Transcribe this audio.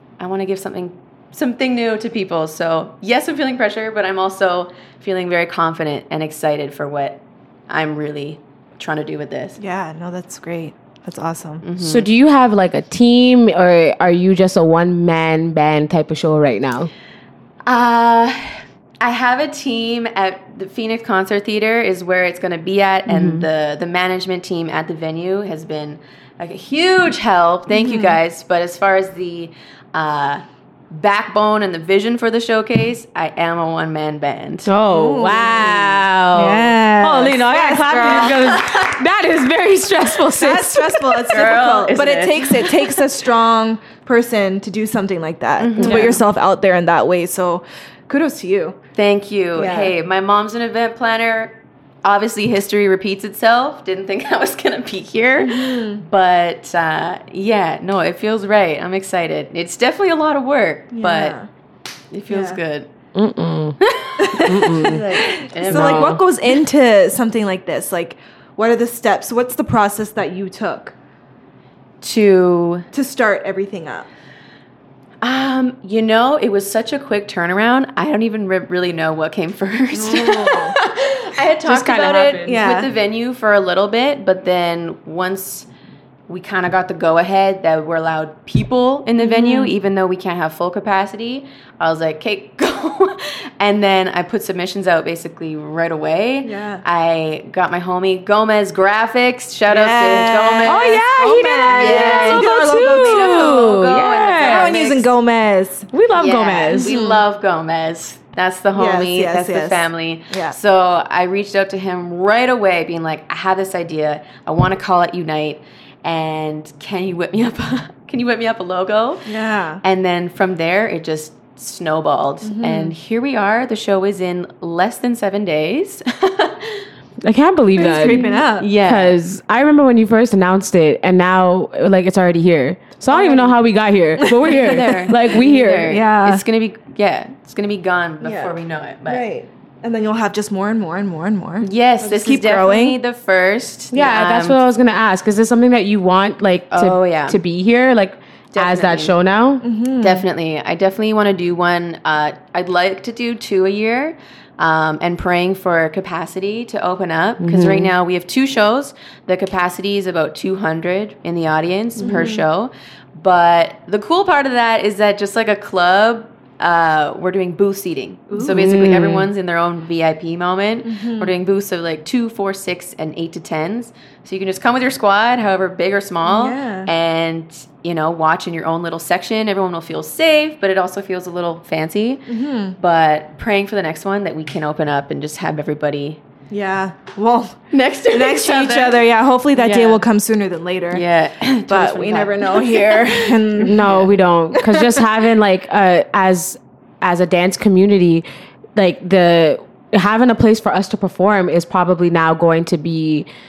I want to give something something new to people. So yes, I'm feeling pressure, but I'm also feeling very confident and excited for what I'm really trying to do with this. Mm-hmm. Yeah, no, that's great. That's awesome. Mm. So do you have like a team or are you just a one man band type of show right now? Uh, I have a team at the Phoenix Concert Theater is where it's going to be at, and the the management team at the venue has been like a huge help. Thank you guys. But as far as the uh, backbone and the vision for the showcase, I am a one man band. Oh wow. Yes. Holy no, I gotta clap for you because that is very stressful, sis. That's stressful. It's Girl, difficult, but isn't it, it? takes it takes a strong person to do something like that Mm-hmm. to put Yeah. yourself out there in that way. So, kudos to you. Thank you. Yeah. Hey, my mom's an event planner. Obviously, history repeats itself. Didn't think I was going to be here. Mm-hmm. But uh, yeah, no, it feels right. I'm excited. It's definitely a lot of work, Yeah. but it feels Yeah. good. Oh, so, like, what goes into something like this? Like, what are the steps? What's the process that you took to to start everything up? um you know it was such a quick turnaround i don't even re- really know what came first i had talked Just kinda about happened. it Yeah. with the venue for a little bit but then once we kind of got the go ahead that we're allowed people in the venue even though we can't have full capacity i was like okay go and then i put submissions out basically right away Yeah. i got my homie gomez graphics shout out to gomez Oh yeah, he did. Gomez. Yeah, Yes. he did our Logo logo too. too. Logo and Yes. Everyone graphics. using Gomez. We love Yeah, Gomez. We love Gomez. That's the Mm. Yes, homie. yes, that's yes. the family. Yeah. So I reached out to him right away, being like, I have this idea. I want to call it Unite. And can you whip me up? a- can you whip me up a logo? Yeah. And then from there, it just snowballed. Mm-hmm. And here we are. The show is in less than seven days. I can't believe that. creeping up. yeah. Because I remember when you first announced it, and now like it's already here. So I don't even know how we got here, but we're here. There. Like we here. There. Yeah. It's gonna be yeah. It's gonna be gone before Yeah. we know it. But Right. And then you'll have just more and more and more and more. yes, this is keep definitely growing. the first. Yeah, that's um, what I was gonna ask. Is this something that you want like to, Oh, yeah. to be here, like as that Definitely. show now? Definitely. I definitely want to do one. Uh, I'd like to do two a year um, and praying for capacity to open up because right now we have two shows. The capacity is about 200 in the audience per show. But the cool part of that is that just like a club, uh, we're doing booth seating. So basically, everyone's in their own VIP moment. We're doing booths of like two, four, six, and eight to tens. So you can just come with your squad, however big or small, Yeah. and you know watch in your own little section everyone will feel safe but it also feels a little fancy but praying for the next one that we can open up and just have everybody Yeah. Well, next to next to each other. Yeah. Hopefully that day Yeah. will come sooner than later. yeah Totally But we forgot. never know here. And No, we don't. Because just having like uh, as as a dance community, like the having a place for us to perform is probably now going to be